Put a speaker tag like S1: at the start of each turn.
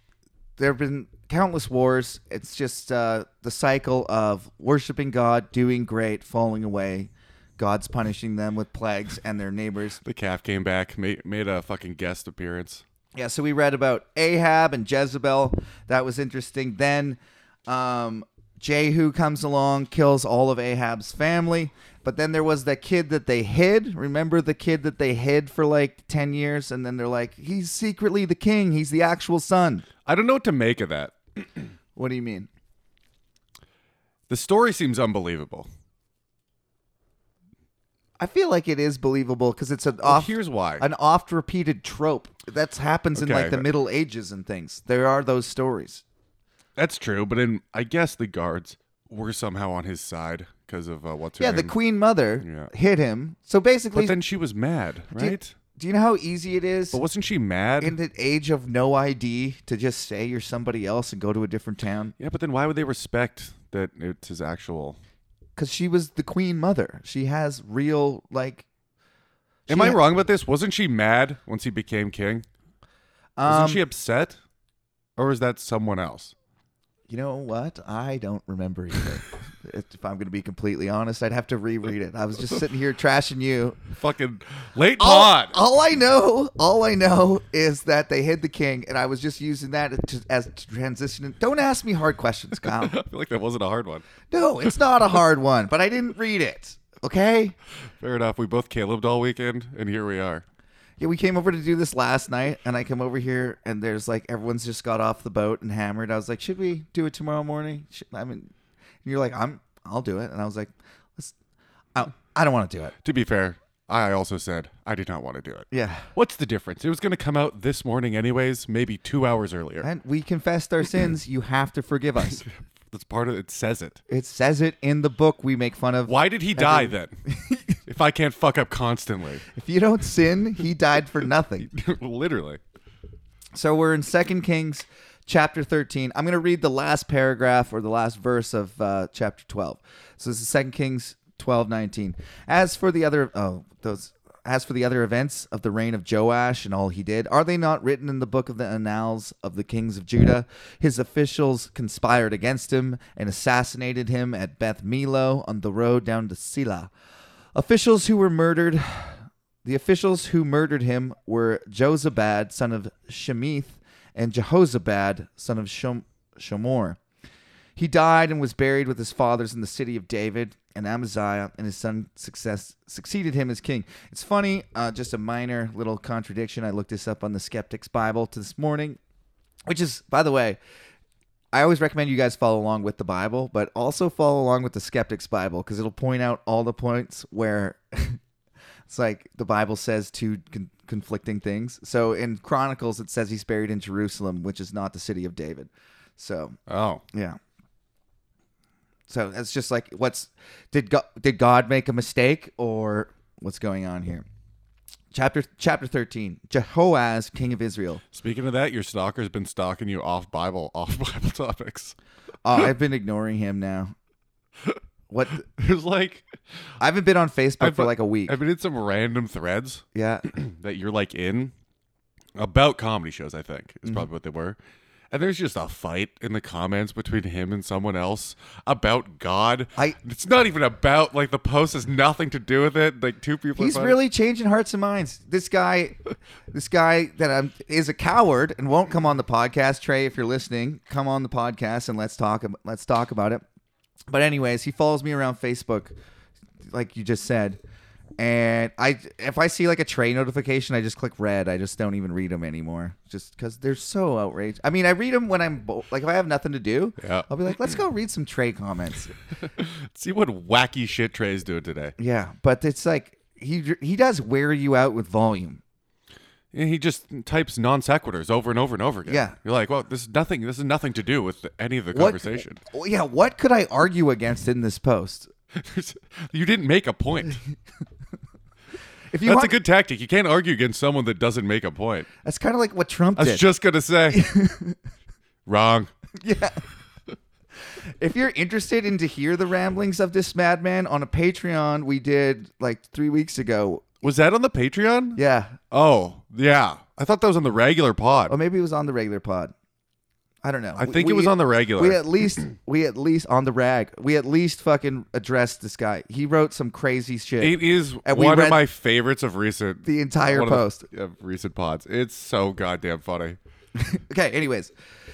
S1: there have been countless wars. It's just uh, the cycle of worshiping God, doing great, falling away. God's punishing them with plagues and their neighbors.
S2: The calf came back, made, made a fucking guest appearance.
S1: Yeah, so we read about Ahab and Jezebel. That was interesting. Then um, Jehu comes along, kills all of Ahab's family. But then there was that kid that they hid. Remember the kid that they hid for like 10 years? And then they're like, he's secretly the king. He's the actual son.
S2: I don't know what to make of that.
S1: What do you mean?
S2: The story seems unbelievable.
S1: I feel like it is believable because it's an
S2: Well,
S1: off
S2: here's why.
S1: an oft repeated trope that happens in like
S2: Okay.
S1: the Middle Ages and things. There are those stories.
S2: That's true, but in I guess the guards were somehow on his side because of uh, what's her
S1: Yeah, the
S2: name.
S1: Queen Mother
S2: Yeah.
S1: hit him. So basically,
S2: But then she was mad,
S1: do, you-
S2: right?
S1: do you know how easy it is
S2: But wasn't she mad?
S1: in the age of no ID to just say you're somebody else and go to a different town?
S2: yeah, but then why would they respect that it's his actual?
S1: Because she was the Queen Mother. She has real like.
S2: Am
S1: she
S2: I
S1: ha-
S2: wrong about this? Wasn't she mad once he became king? Wasn't
S1: Um,
S2: she upset, or is that someone else?
S1: You know what? I don't remember either. if I'm going to be completely honest, I'd have to reread it. I was just sitting here trashing you.
S2: Fucking late
S1: All,
S2: pod.
S1: all I know, all I know is that they hid the king, and I was just using that to, as to transition. Don't ask me hard questions, Kyle.
S2: I feel like that wasn't a hard one.
S1: no, it's not a hard one, but I didn't read it. Okay.
S2: Fair enough. We both Caleb'd all weekend, and here we are.
S1: Yeah, we came over to do this last night, and I come over here, and there's like everyone's just got off the boat and hammered. I was like, should we do it tomorrow morning? Should, I mean, and you're like, I'm, I'll do it, and I was like, let's. I, I don't want to do it.
S2: To be fair, I also said I did not want to do it.
S1: Yeah,
S2: What's the difference? It was going to come out this morning, anyways, maybe two hours earlier.
S1: and we confessed our sins. You have to forgive us.
S2: That's part of it. Says it.
S1: It says it in the book. We make fun of.
S2: Why did he die then? if I can't fuck up constantly,
S1: If you don't sin, he died for nothing.
S2: literally.
S1: So we're in Second Kings chapter 13. I'm going to read the last paragraph or the last verse of uh, chapter 12. So this is Second Kings 12, 19. As for the other, oh, those. As for the other events of the reign of Joash and all he did, are they not written in the book of the annals of the kings of Judah? His officials conspired against him and assassinated him at Beth Milo on the road down to Sila. Officials who were murdered the officials who murdered him were Josabad, son of Shemith, and Jehozabad, son of Shom- Shomor. He died and was buried with his fathers in the city of David, and Amaziah and his son success, succeeded him as king. It's funny, uh, just a minor little contradiction. I looked this up on the Skeptic's Bible to this morning, which is, by the way, I always recommend you guys follow along with the Bible, but also follow along with the Skeptic's Bible because it'll point out all the points where it's like the Bible says two con- conflicting things. So in Chronicles, it says he's buried in Jerusalem, which is not the city of David. So
S2: Oh,
S1: yeah. So that's just like what's did God, did God make a mistake or what's going on here? Chapter chapter thirteen, Jehoaz, king of Israel.
S2: speaking of that, your stalker's been stalking you off Bible, off Bible topics.
S1: Oh, I've been ignoring him now. What
S2: There's like
S1: I haven't been on Facebook
S2: I've-
S1: for like a week.
S2: I've been in some random threads
S1: yeah,
S2: that you're like in about comedy shows. I think is
S1: Mm-hmm.
S2: probably what they were. And there's just a fight in the comments between him and someone else about God.
S1: I-
S2: it's not even about like the post has nothing to do with it. Like two people. are
S1: he's
S2: fighting.
S1: really changing hearts and minds. This guy, this guy that I'm, is a coward and won't come on the podcast. Trey, if you're listening, come on the podcast and let's talk. ab- Let's talk about it. But anyways, he follows me around Facebook, like you just said. And I, if I see like a Trey notification, I just click red. I just don't even read them anymore, just because they're so outraged. I mean, I read them when I'm bo- like if I have nothing to do,
S2: Yeah.
S1: I'll be like, let's go read some Trey comments.
S2: see what wacky shit Trey's doing today.
S1: Yeah, but it's like he he does wear you out with volume.
S2: And he just types non sequiturs over and over and over again.
S1: Yeah.
S2: You're like, well, this is nothing. This is nothing to do with any of the
S1: What-
S2: conversation.
S1: Oh, yeah, what could I argue against in this post?
S2: There's- you didn't make a point.
S1: If you
S2: That's a
S1: want,
S2: good tactic. You can't argue against someone that doesn't make a point.
S1: that's kind of like what Trump
S2: I was
S1: did.
S2: just gonna say, wrong.
S1: yeah. if you're interested in to hear the ramblings of this madman on a Patreon we did like three weeks ago.
S2: Was that on the Patreon?
S1: Yeah,
S2: Oh, yeah. I thought that was on the regular pod.
S1: or maybe it was on the regular pod. I don't know.
S2: I think it was on the regular.
S1: We at least we at least on the rag. We at least fucking addressed this guy. He wrote some crazy shit.
S2: it is
S1: And we
S2: one
S1: read
S2: of my favorites of recent.
S1: the entire
S2: one of the-
S1: post.
S2: of recent pods. It's so goddamn funny.
S1: Okay, anyways.